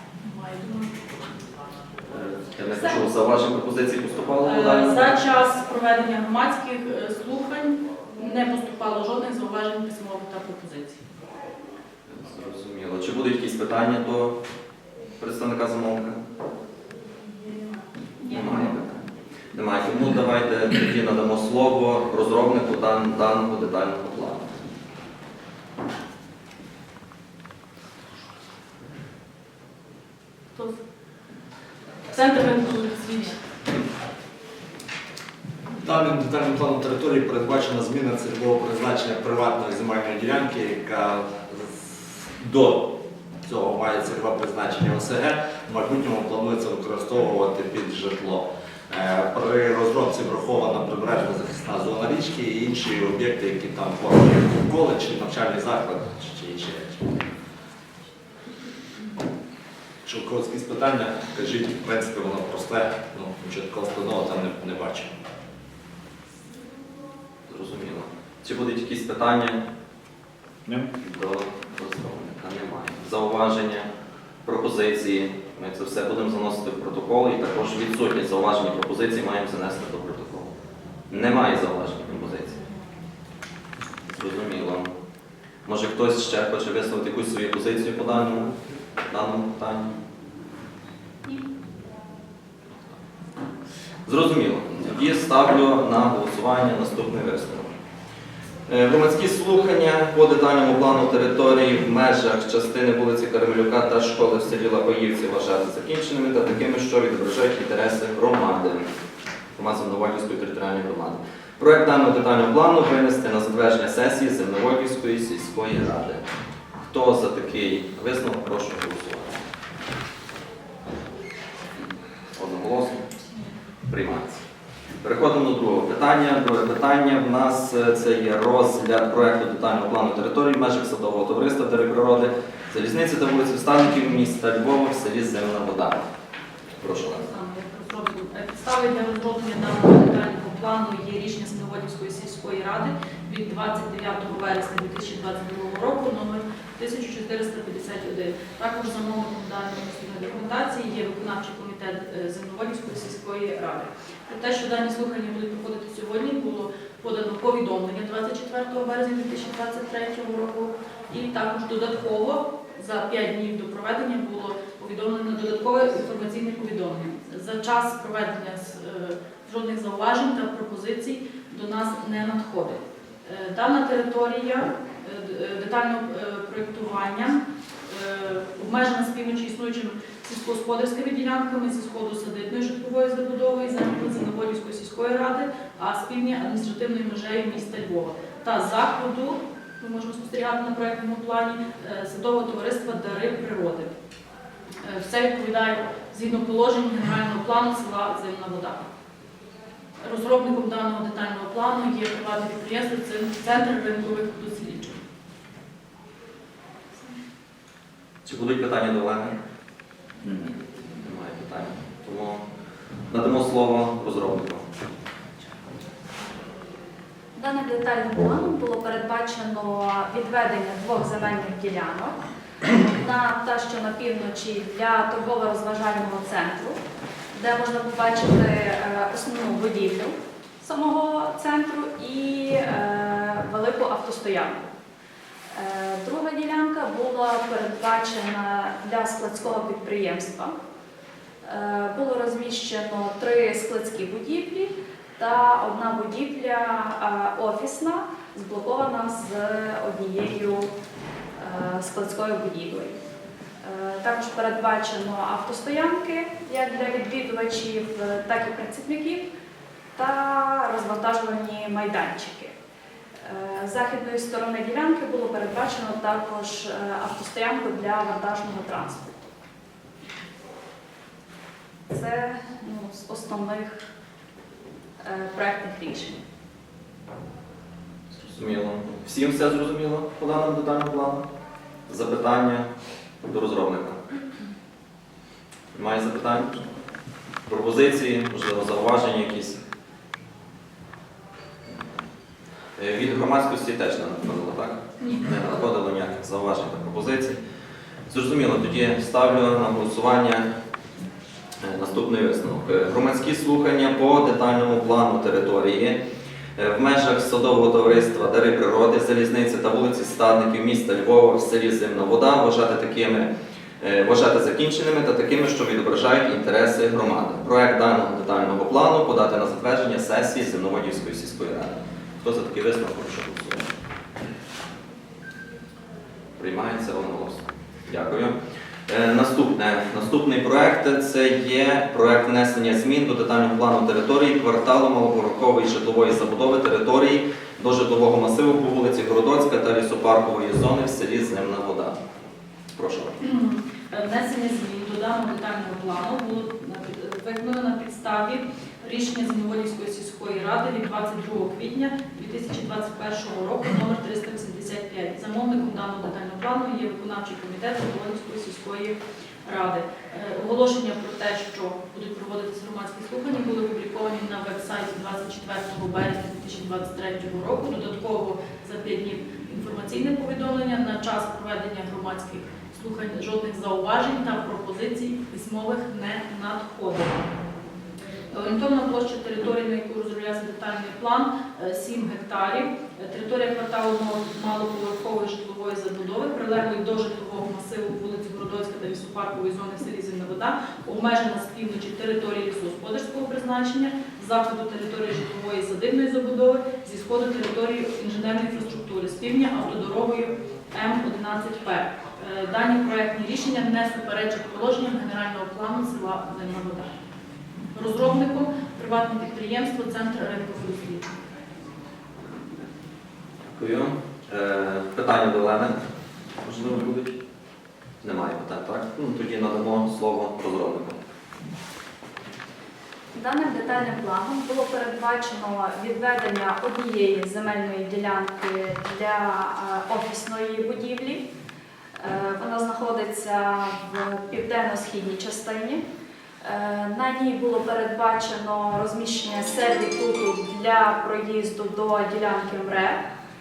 немає. Я не почув зауважень пропозиції поступало Е. За час проведення громадських е, слухань не поступало жодних зауважень письмових та пропозицій. Зрозуміло. Чи будуть якісь питання до представника замовника? Немає питань. Немає. Тому давайте тоді надамо слово розробнику дан- даного детального плану. Хто? Центр ринкових. Даним детальним планом території передбачена зміна цільового призначення приватної земельної ділянки, яка з- до цього має цільове призначення ОСГ, в майбутньому планується використовувати під житло. Е, При розробці врахована прибережна захисна зона річки і інші об'єкти, які там як коледж, навчальний заклад чи інші речі. Якщо у когось якісь питання, кажіть, в принципі, воно просте, ну, нічого такого складного там не, не бачимо. Зрозуміло. Чи будуть якісь питання Ні? до. Зауваження, пропозиції. Ми це все будемо заносити в протокол і також відсутність зауважень і пропозицій маємо занести до протоколу. Немає зауважень пропозицій. Зрозуміло. Може хтось ще хоче висловити якусь свою позицію по даному, даному питанню? Зрозуміло. Тоді ставлю на голосування наступний висновок. Е, Громадські слухання по детальному плану території в межах частини вулиці Кармелюка та школи в селі Лапаївці вважати закінченими та такими, що відображають інтереси громади, громад Земноводівської територіальної громади. Проект даного детального плану винести на затвердження сесії Земноводівської сільської ради. Хто за такий висновок, прошу голосувати. Одноголосно. Приймається. Переходимо до другого питання. Друге питання в нас е, це є розгляд проекту детального плану території в межах садового товариства «Дари природи, залізниці та вулиці Вставників міста Львова в селі Зимна Вода. Прошу вас. Підставою для розроблення даного детального плану є рішення Сміловодівської сільської ради від 29 вересня 2022 року номер 1451. Також замовником даної документації є виконавчий комітет е, Земноводівської сільської ради. Про те, що дані слухання будуть проходити сьогодні, було подано повідомлення 24 березня 2023 року і також додатково за 5 днів до проведення було повідомлено додаткове інформаційне повідомлення. За час проведення е, жодних зауважень та пропозицій до нас не надходить. Е, Дана територія е, детального проєктування обмежена з півночі існуючими сільськогосподарськими ділянками зі сходу садибної житлової забудови і землі Зеленоводівської сільської ради, а з півдня адміністративною межею міста Львова та заходу, ми можемо спостерігати на проєктному плані е, садового товариства Дари природи. Е, Все відповідає згідно положень генерального плану села Зимна Вода. Розробником даного детального плану є приватне підприємство Центр ринкових досліджень. Чи будуть питання до Олени? Немає питань. Тому надамо слово розробнику. Даним детальним планом було передбачено відведення двох земельних ділянок. Одна та, що на півночі для торгово-розважального центру, де можна побачити е, основну будівлю самого центру і е, велику автостоянку. Е, Друга ділянка була передбачена для складського підприємства. Е, Було розміщено три складські будівлі та одна будівля е, офісна, зблокована з однією складською будівлею. Також передбачено автостоянки як для відвідувачів, так і працівників, та розвантажувальні майданчики. Е, західної сторони ділянки було передбачено також е, автостоянку для вантажного транспорту. Це ну, з основних е, проектних рішень. Зрозуміло. Всім все зрозуміло по даному детальному плану? Запитання до розробника. Немає запитань? Пропозиції, можливо, зауваження якісь? Від громадськості теж не надходило, так? Ні. Не надходило ніяких зауважень та пропозицій. Зрозуміло, тоді ставлю на голосування е, наступний висновок. Е, Громадські слухання по детальному плану території е, в межах садового товариства Дари природи, залізниці та вулиці Стадників міста Львова в селі Зимна Вода вважати такими. е, Вважати закінченими та такими, що відображають інтереси громади. Проект даного детального плану подати на затвердження сесії Земноводівської сільської ради. Хто за такий висновок прошу голосувати? Приймається одноголосно. Дякую. Е, Наступне. Наступний проект це є проект внесення змін до детального плану території кварталу малоповерхової житлової забудови території до житлового масиву по вулиці Городоцька та лісопаркової зони в селі Земна Вода. Прошу. Е, Внесення змін до даного детального плану було виконано на підставі рішення Зимоводівської сільської ради від 22 квітня 2021 року номер 385. Замовником даного детального плану є виконавчий комітет Зимоводівської сільської ради. Е, Оголошення про те, що будуть проводитися громадські слухання, були опубліковані на веб-сайті 24 березня 2023 року. Додатково за 5 днів інформаційне повідомлення на час проведення громадських слухань жодних зауважень та пропозицій письмових не надходило. Орієнтовна площа території, на яку розробляється детальний план, е, 7 гектарів. Е, Територія кварталу малоповерхової житлової забудови, прилеглої до житлового масиву вулиці Городоцька та лісопаркової зони селі Зімна обмежена з півночі території лісогосподарського призначення, з заходу території житлової садибної забудови, зі сходу території інженерної інфраструктури, з півдня автодорогою М11П. Е, Дані проектні рішення не суперечать положенням генерального плану села Зимна Вода. Розробником приватне підприємство Центр ринкових досліджень. Дякую. Е, Питання до Олени. Можливо, будуть? Немає питань, так? Ну, тоді надамо слово розробнику. Даним детальним планом було передбачено відведення однієї земельної ділянки для е, офісної будівлі. Е, Вона знаходиться в південно-східній частині. Е, На ній було передбачено розміщення сервітуту для проїзду до ділянки МРЕ.